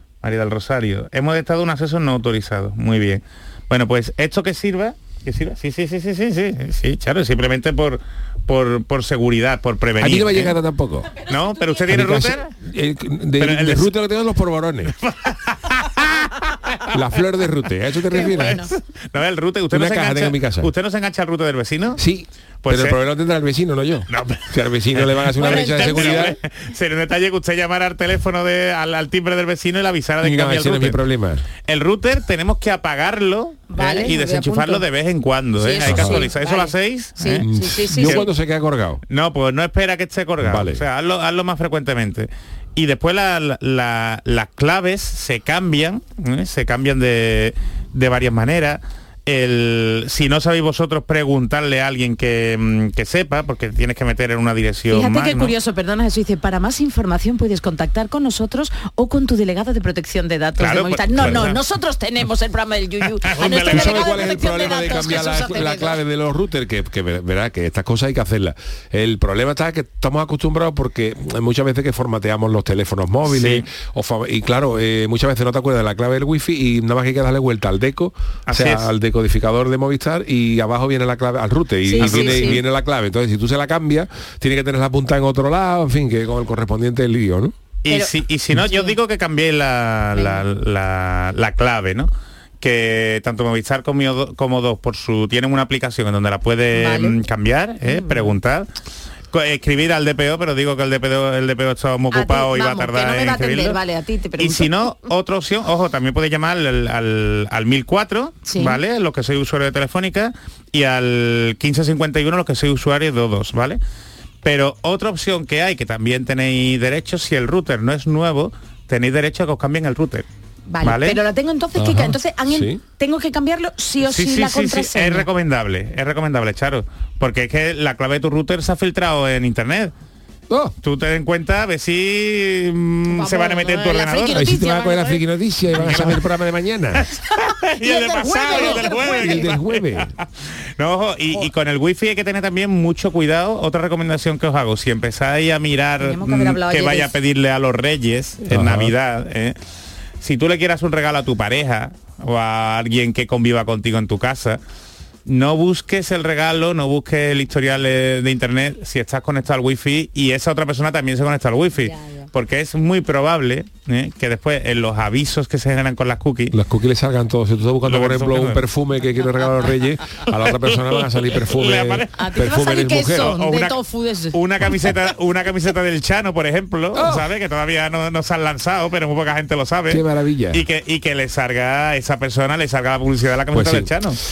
María del Rosario. Hemos estado un acceso no autorizado. Muy bien. Bueno, pues esto que sirva, que sirva. Sí, sí, sí, sí, sí, sí, sí, claro, simplemente por por, por seguridad, por prevenir. A mí no me ha ¿eh? llegado tampoco. No, pero usted tiene A mi casa- router. Eh, de, Pero de el- router lo tengo en los porvarones. la flor de router, ¿a eso te refieres? No, el router, usted Una no se caja engancha, tengo en mi casa. ¿Usted no se engancha al router del vecino? Pues Sí. pero el problema lo tendrá el vecino, no yo. Si al vecino le van a hacer una Bueno, brecha de entonces, seguridad, hombre, Sería un detalle que usted llamara al teléfono de, al, al timbre del vecino y le avisara de que venga, cambia el ese no es mi router. problema. El router tenemos que apagarlo ¿eh? Vale, y me desenchufarlo apunto. de vez en cuando. ¿eh? Sí, eso Hay que sí, actualizar. ¿Eso vale. a las 6? Sí, sí, sí, sí, ¿Yo sí. cuándo se queda colgado? No, pues no espera que esté colgado. Vale. O sea, hazlo, hazlo más frecuentemente. Y después la- la- la- las claves se cambian, ¿eh? se cambian de, de varias maneras. El, si no sabéis vosotros, preguntarle a alguien que, mm, que sepa, porque tienes que meter en una dirección Fíjate más, qué ¿no? curioso, perdona Jesús, dice, para más información puedes contactar con nosotros o con tu delegado de protección de datos Claro, de Movistar. pues, No, claro. no, nosotros tenemos el programa del Yuyu. A Hombre, ¿Tú nuestro sabes delegado cuál de es el protección de problema de datos, cambiar Jesús la, la Acevedo. clave de los routers? Que, que ver- verá que estas cosas hay que hacerlas. El problema está que estamos acostumbrados porque muchas veces que formateamos los teléfonos móviles o fa- y claro, eh, muchas veces no te acuerdas de la clave del wifi y nada más que hay que darle vuelta al deco, Así o sea, es. al decodificador de Movistar y abajo viene la clave, al router y, Sí, y sí, viene, sí. viene la clave. Entonces, si tú se la cambias, tiene que tener la punta en otro lado, en fin, que con el correspondiente lío, ¿no? Y, si, y si no, yo digo que cambié la, la- la- la clave, ¿no? Que tanto Movistar como, Iodo- como dos por su tienen una aplicación en donde la puede mm, cambiar, ¿eh? preguntar. Co- Escribir al DPO, pero digo que el DPO, el DPO está muy ocupado y va a Ah, Vamos, que tardar no me en va a atender, escribirlo. vale, a ti te Y pregunto. si no, otra opción, ojo, también puede llamar al, al, al 1004, Sí. ¿vale? Los que soy usuario de Telefónica, y al 1551, los que soy usuario de O2, ¿vale? Pero otra opción que hay, que también tenéis derecho, si el router no es nuevo, tenéis derecho a que os cambien el router. Vale, pero la tengo entonces que Ajá. entonces ¿han- Sí. tengo que cambiarlo sí o sí, la contraseña. es recomendable, es recomendable, Charo, porque es que la clave de tu router se ha filtrado en internet. Oh. Tú te den cuenta, a ver si mm, se van a meter en tu ordenador. Ahí sí te vas a coger la friki noticia y vas a saber el programa de mañana. y el de pasado, y el del jueves. Y el del jueves. No, ojo, y, y con el wifi hay que tener también mucho cuidado. Otra recomendación que os hago, si empezáis a mirar Teníamos que haber mm, hablado que, ayer de vaya a eso. pedirle a los reyes en Ajá. Navidad, ¿eh? si tú le quieras un regalo a tu pareja o a alguien que conviva contigo en tu casa, no busques el regalo, no busques el historial eh, de internet si estás conectado al wifi y esa otra persona también se conecta al wifi. Porque es muy probable ¿eh? que después en los avisos que se generan con las cookies, Las cookies le salgan todos. Si tú estás buscando, Lo que por te ejemplo, toca, un ¿no? perfume que quiere regalar a los reyes, a la otra persona le van a salir Le perfume. apare- A ti te va a perfume eres salir mujer. queso O de una- tofu de ese. una camiseta una camiseta del Chano, por ejemplo, Oh. ¿sabes? Que todavía no, no se han lanzado, pero muy poca gente lo sabe. Qué maravilla. Y que, y que le salga a esa persona, le salga la publicidad de la camiseta Pues del Chano. sí.